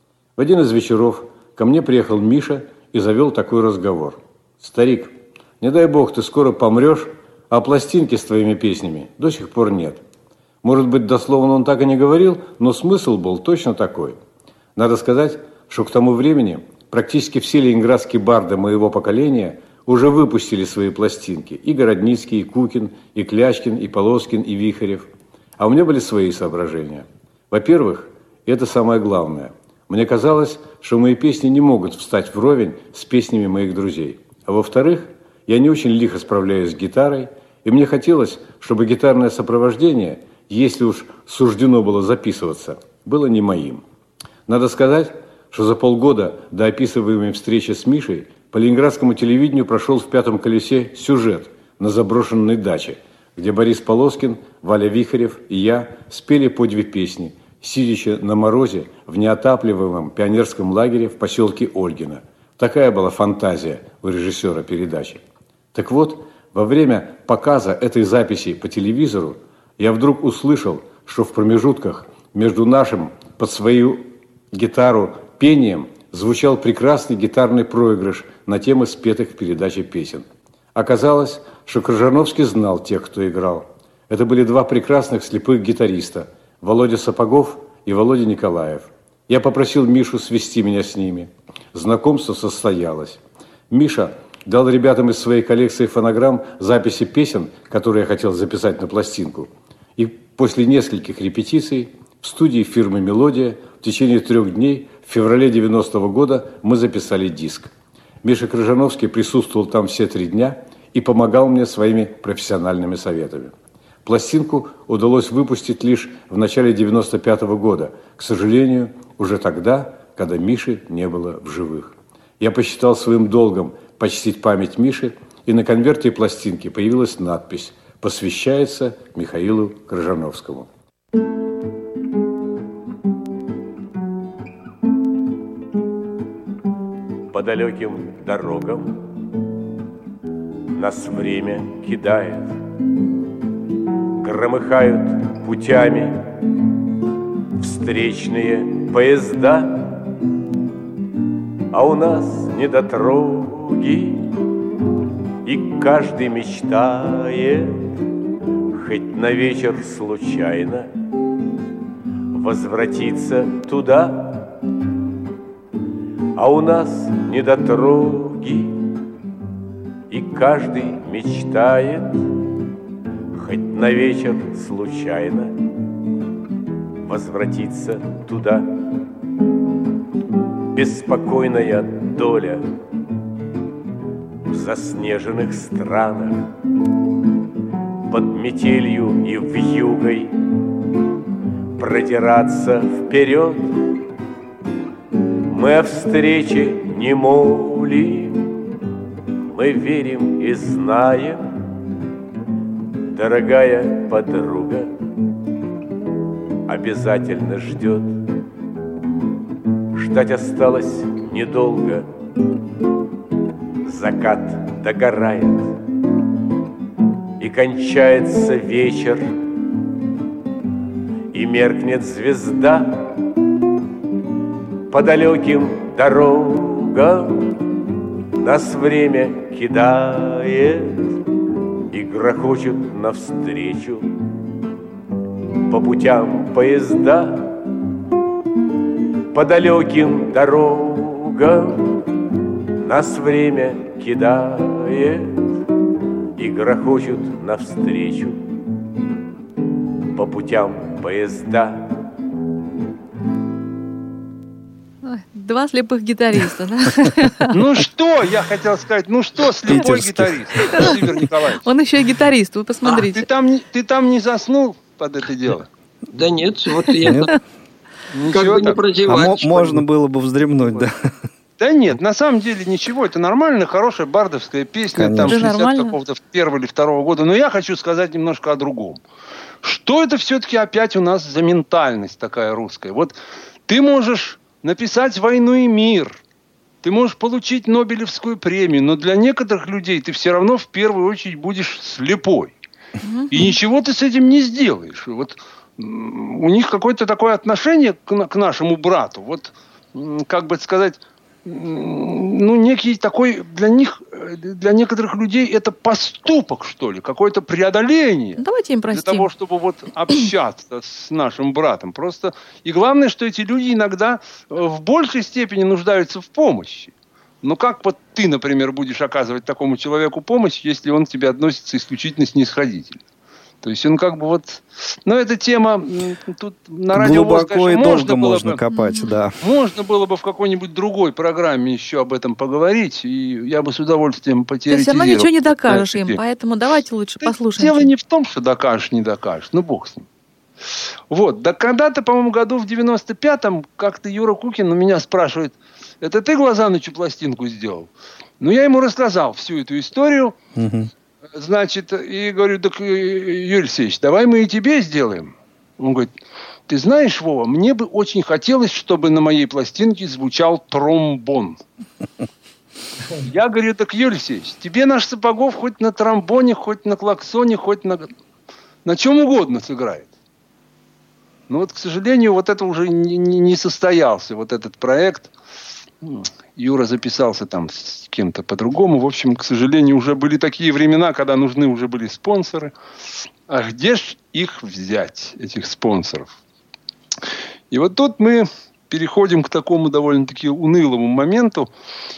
В один из вечеров ко мне приехал Миша и завел такой разговор. «Старик, не дай бог, ты скоро помрешь, а пластинки с твоими песнями до сих пор нет». Может быть, дословно он так и не говорил, но смысл был точно такой. Надо сказать, что к тому времени практически все ленинградские барды моего поколения уже выпустили свои пластинки. И Городницкий, и Кукин, и Клячкин, и Полоскин, и Вихарев. А у меня были свои соображения. Во-первых, это самое главное. Мне казалось, что мои песни не могут встать вровень с песнями моих друзей. А во-вторых, я не очень лихо справляюсь с гитарой, и мне хотелось, чтобы гитарное сопровождение если уж суждено было записываться, было не моим. Надо сказать, что за полгода до описываемой встречи с Мишей по ленинградскому телевидению прошел в «Пятом колесе» сюжет на заброшенной даче, где Борис Полоскин, Валя Вихарев и я спели по две песни, сидячи на морозе в неотапливаемом пионерском лагере в поселке Ольгино. Такая была фантазия у режиссера передачи. Так вот, во время показа этой записи по телевизору я вдруг услышал, что в промежутках между нашим под свою гитару пением звучал прекрасный гитарный проигрыш на темы спетых в передаче песен. Оказалось, что Крыжановский знал тех, кто играл. Это были два прекрасных слепых гитариста – Володя Сапогов и Володя Николаев. Я попросил Мишу свести меня с ними. Знакомство состоялось. Миша дал ребятам из своей коллекции фонограмм записи песен, которые я хотел записать на пластинку. И после нескольких репетиций в студии фирмы «Мелодия» в течение трех дней в феврале 90-го года мы записали диск. Миша Крыжановский присутствовал там все три дня и помогал мне своими профессиональными советами. Пластинку удалось выпустить лишь в начале 95 -го года, к сожалению, уже тогда, когда Миши не было в живых. Я посчитал своим долгом почтить память Миши, и на конверте пластинки появилась надпись «Посвящается Михаилу Крыжановскому». по далеким дорогам Нас время кидает Громыхают путями Встречные поезда А у нас недотроги И каждый мечтает Хоть на вечер случайно Возвратиться туда, а у нас недотроги, и каждый мечтает Хоть на вечер случайно Возвратиться туда. Беспокойная доля В заснеженных странах Под метелью и вьюгой Продираться вперед — мы о встрече не молим, Мы верим и знаем, Дорогая подруга Обязательно ждет. Ждать осталось недолго, Закат догорает, И кончается вечер, И меркнет звезда, по далеким дорогам. Нас время кидает И грохочет навстречу По путям поезда По далеким дорогам. Нас время кидает И грохочет навстречу По путям поезда два слепых гитариста. Да? Ну что, я хотел сказать, ну что слепой гитарист, Владимир Николаевич? Он еще и гитарист, вы посмотрите. А, ты, там, ты там не заснул под это дело? Да нет, вот я как бы не. А можно было бы вздремнуть, да. Да нет, на самом деле ничего, это нормальная, хорошая бардовская песня, Конечно. там 60 какого-то первого или второго года, но я хочу сказать немножко о другом. Что это все-таки опять у нас за ментальность такая русская? Вот ты можешь написать «Войну и мир», ты можешь получить Нобелевскую премию, но для некоторых людей ты все равно в первую очередь будешь слепой. И ничего ты с этим не сделаешь. Вот у них какое-то такое отношение к, нашему брату. Вот, как бы сказать, ну, некий такой для них, для некоторых людей это поступок, что ли, какое-то преодоление. Давайте им простим. Для того, чтобы вот общаться с нашим братом. Просто, и главное, что эти люди иногда э, в большей степени нуждаются в помощи. Ну, как вот ты, например, будешь оказывать такому человеку помощь, если он к тебе относится исключительно снисходительно? То есть он как бы вот... Но эта тема тут на радио Глубоко конечно, и можно долго было можно бы, копать, да. Можно было бы в какой-нибудь другой программе еще об этом поговорить, и я бы с удовольствием Ты потерял. все равно ничего не докажешь им, поэтому давайте лучше послушаем. Дело не в том, что докажешь, не докажешь. Ну, бог с ним. Вот, да когда-то, по-моему, году в 95-м как-то Юра Кукин у меня спрашивает, это ты Глазанычу пластинку сделал? Ну, я ему рассказал всю эту историю. Значит, и говорю, так, э, Юрий Алексеевич, давай мы и тебе сделаем. Он говорит, ты знаешь, Вова, мне бы очень хотелось, чтобы на моей пластинке звучал тромбон. Я говорю, так, Юрий Алексеевич, тебе наш Сапогов хоть на тромбоне, хоть на клаксоне, хоть на, на чем угодно сыграет. Но вот, к сожалению, вот это уже не, не состоялся, вот этот проект. Юра записался там с кем-то по-другому. В общем, к сожалению, уже были такие времена, когда нужны уже были спонсоры. А где ж их взять, этих спонсоров? И вот тут мы переходим к такому довольно-таки унылому моменту.